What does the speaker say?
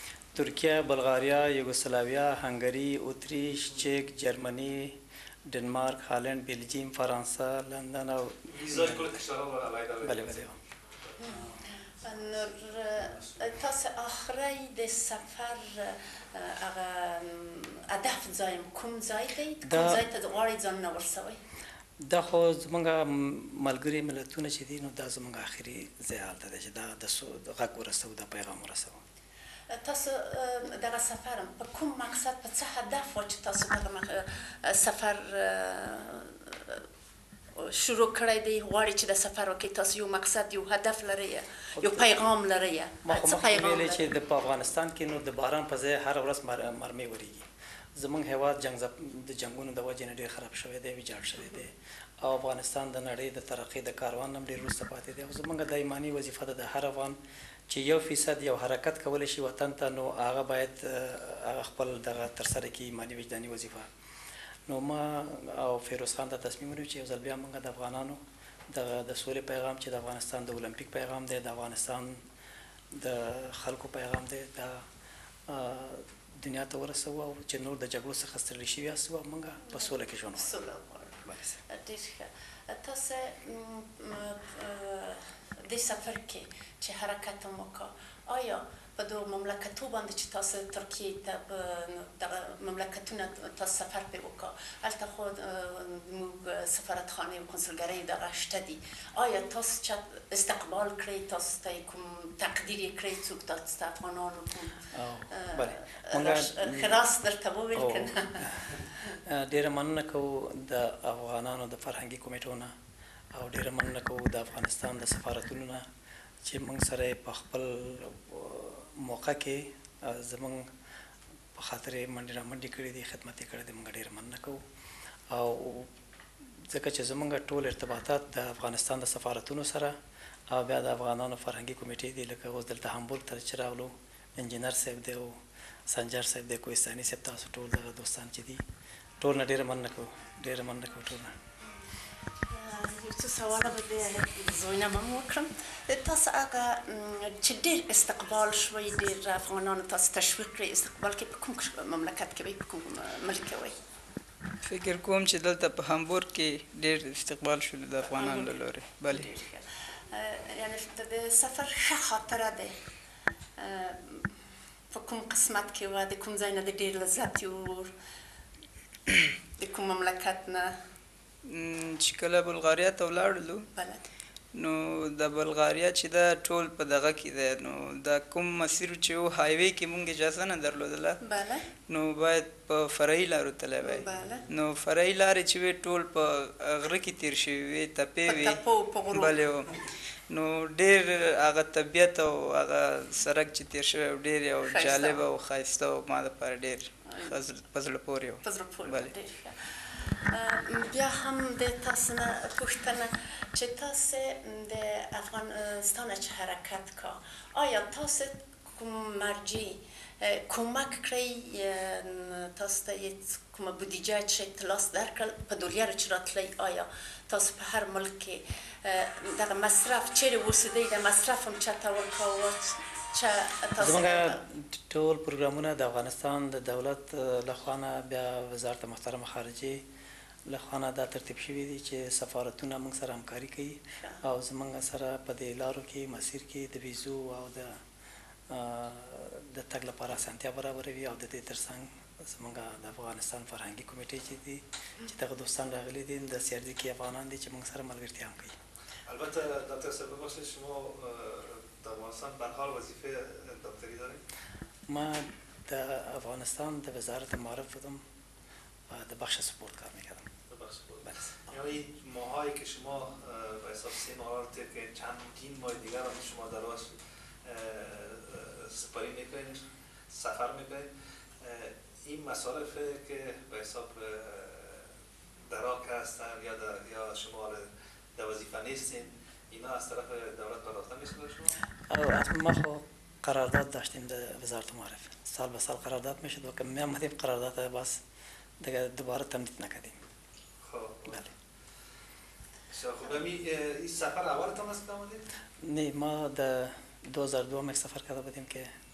ترکیه بلغاریا یوګوسلاویا هنګری اتریش چک جرمنی ډنمارک هالند بلجیم فرانسه لندن او ویزای کل کشورها علیحده بله بله تاسو اخری د سفر هغه هدف ځایم کوم ځای دی کوم ځای ته غواړئ ځان نه ورسوي دا خو زمونږ ملګري ملتونه چې دي نو دا زمونږ اخري ځای هلته دی چې دا د غږ ورسوو دا پیغام ورسوو تاسو دغه سفر په کوم مقصد په څه هدف و چې تاسو دغه سفر شروع کړی دی؟ غواړي چې د سفر وکړي تاسو یو مقصد یو هدف لري یو پیغام لري څه پیغام لري چې د افغانستان کې نو د باران په ځای هر ورځ مرمۍ وریږي. زمونږ هیواد جنگ د جنگونو د وجې نه ډېر خراب شوی دی ویجاړ شوی دی. او افغانستان د نړۍ د ترقۍ د کاروان ډېر وروسته پاتې دی. او زمونږ د ایمانی وظیفه ده د هر افغان چې یو فیصد یو حرکت کولی شي وطن ته نو هغه باید هغه خپل دغه ترسره کړي ایماني وجداني وظیفه. نو ما او فیروز خان ته تصمیم ونیو چې یو ځل بیا موږ د افغانانو دغه د سولې پیغام چې د افغانستان د اولمپیک پیغام دی د افغانستان د خلکو پیغام دی دا دنیا ته ورسوو او چې نور د جګړو څخه ستړي شوي یاست او موږ په سوله کې ژوند وکړو. تاسو د سفر کې چې حرکت مو وکړ آیا په دوه مملکتو باندې چې تاسو ترکیه ته د مملکتونو تاسو سفر په وکړ البته خو موږ سفارتخانه او کنسولګری د غشته دي آیا تاسو چې استقبال کړی تاسو ته کوم تقدیر کړی څوک تاسو ته افغانانو کوم بله خلاص درته وویل کنه ډیره مننه کوو د افغانانو د فرهنګي کمیټو نه او ډیره مننه کوو د افغانستان د سفارتونو نه چې موږ سره په خپل موقع کې زمونږ په خاطر منډي را منډي کړې دي خدمت کړی دی موږ ډېر مننه کوو. او ځکه چې زمونږ ټول ارتباطات د افغانستان د سفارتونو سره او بیا د افغانانو فرهنګي کمیټې دي لکه اوس دلته هامبورګ ته چې راغلو انجینر صاحب دی او سنجر صاحب دی کوهستاني صاحب تاسو ټول دغه دوستان چې دي. ټول نه ډېره مننه کوو ډېره مننه کوو ټول نه متساوره زوينه مام وكرم تاس اغا تشدير استقبال شوي دير فنان تاس تشويق لي استقبال كي بكم مملکت کې بكم ملکوي فکر کوم چې دلته په هامبورګ کې ډیر استقبال شول د افغانانو له لوري بلې یعنی د سفر ښه خاطره ده په کوم قسمت کې و د کوم ځای نه ډیر لذت یو د کوم مملکت نه چې کله بلغاریا ته ولاړلو نو د بلغاریا چې دا ټول په دغه کې دی نو دا کوم مسیر چې و هایوي کې مونږ اجازه نه درلودله نو باید په فرعي لارو تللی وای نو فرعي لارې چې وې ټول په غره کې تیر شوي وې تپې وې. بلې نو ډېر هغه طبیعت او هغه سړک چې تیر شوی ډېر یو جالب او ښایسته او ما دپاره ډېر په زړه پورې و بیا هم د تاسو نه پوښتنه چې تاسو د افغانستان چې حرکت کا آیا تاسو کوم مرجع کمک کړی تاسو ته کوم بودیجه چې تلاس درکړل په دولیار چې راتلی آیا تاسو په هر ملک کې دغه مصرف چیرې وسیدی د مصرف هم چاته ورکاوه چې تاسو زمونږ ټول پروګرامونه د افغانستان د دولت لخوا نه بیا وزارت محترم خارجه لخوا نه دا ترتیب شوي دي چې سفارتونه موږ سره همکاري کوي او زمونږ سره په دې لارو کې مسیر کې د ویزو او د د تګ لپاره اسانتیا برابروي او د دې ترڅنګ زمونږ د افغانستان فرهنګي کمیټې چې دي چې دغه دوستان راغلي دي د سیارځي کې افغانان دي چې موږ سره ملګرتیا هم کوي. البته دکتر صاحب ببخشید شما در افغانستان به حال وظیفه دکتری دارید؟ ما د افغانستان د وزارت معارف بودم و د بخش سپورت کار میکردم ببخش بود یعنی ماهایی که شما به حساب سه ماه که چند تین ماه دیگر هم شما در آش سپاری می‌کنید سفر می‌کنید این مصارف که به حساب دراک هستن یا در یا شما در وظیفه نیستین اینا از طرف دولت پرداخته میشه شما؟ ما خو قرارداد داشتیم در وزارت معارف سال به سال قرارداد می‌شد و که می آمدیم قرارداد بس دیگه دوباره تمدید نکردیم. خب بله خب این سفر اولتان است که آمدید؟ نه ما در 2002 یک سفر کرده بودیم که